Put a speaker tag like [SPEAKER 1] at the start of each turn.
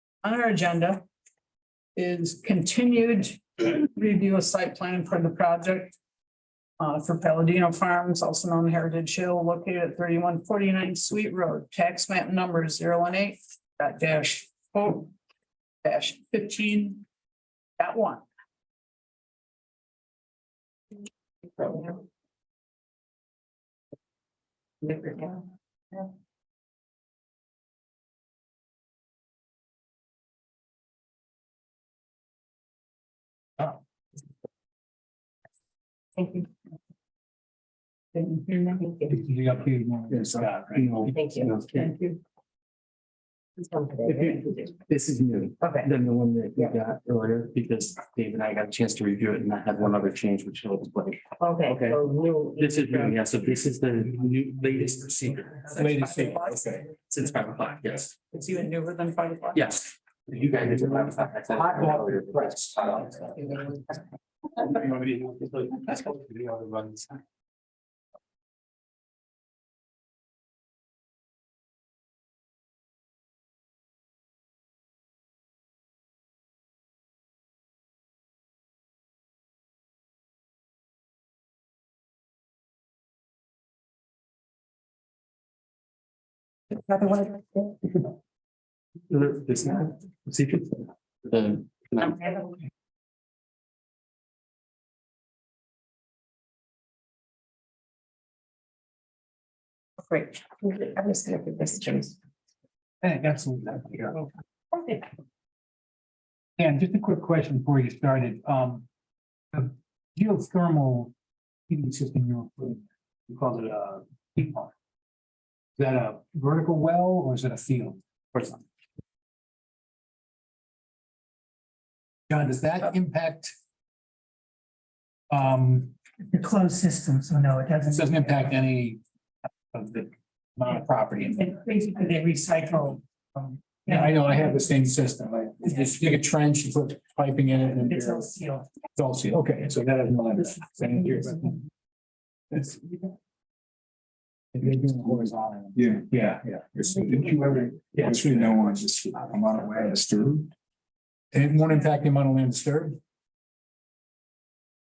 [SPEAKER 1] on our agenda is continued review of site plan for the project uh, for Palladino Farms, also known as Heritage Hill, located at thirty-one forty-nine Sweet Road, tax map number 018 dot dash four dash fifteen dot one.
[SPEAKER 2] Thank you.
[SPEAKER 1] Thank
[SPEAKER 2] Thank
[SPEAKER 3] You got paid more.
[SPEAKER 4] Yes, I-
[SPEAKER 3] You know,
[SPEAKER 2] you.
[SPEAKER 4] Okay,
[SPEAKER 1] you.
[SPEAKER 2] It's one today, right?
[SPEAKER 4] This is new
[SPEAKER 2] Okay,
[SPEAKER 4] than the one that we got earlier because Dave and I got a chance to review it and I had one other change which he'll explain.
[SPEAKER 2] okay.
[SPEAKER 4] Okay.
[SPEAKER 2] so new-
[SPEAKER 4] This is new, yeah, so this is the new latest procedure.
[SPEAKER 3] Latest procedure,
[SPEAKER 4] okay. Since five o'clock, yes,
[SPEAKER 1] It's even newer than five o'clock.
[SPEAKER 4] yes. You guys. are five o'clock, I said-
[SPEAKER 3] Hot water, press.
[SPEAKER 4] Uh, Uh,
[SPEAKER 2] Another one?
[SPEAKER 4] This now, procedure. The.
[SPEAKER 2] Great. I'm just gonna give this to you.
[SPEAKER 3] Hey, absolutely. Yeah. And just a quick question before you started, um. The geothermal heating system you were putting, you called it a heat pump. Is that a vertical well or is it a field?
[SPEAKER 4] Person.
[SPEAKER 3] John, does that impact? Um,
[SPEAKER 5] The closed system, so no, it
[SPEAKER 3] this
[SPEAKER 5] doesn't.
[SPEAKER 3] doesn't impact any of the amount of property. in there.
[SPEAKER 5] And basically, they recycle. um,
[SPEAKER 3] Yeah, I know, I have the same system, I you just dig a trench, you put piping in it and
[SPEAKER 5] It's all
[SPEAKER 3] it's
[SPEAKER 5] sealed.
[SPEAKER 3] all sealed, okay, so that doesn't matter. Same here, but- It's- If They're doing horizontal.
[SPEAKER 6] Yeah,
[SPEAKER 3] Yeah, yeah.
[SPEAKER 6] it's, did you ever, it's really no one's just, I'm on a way to Stu.
[SPEAKER 3] And it won't impact the amount of land disturbed?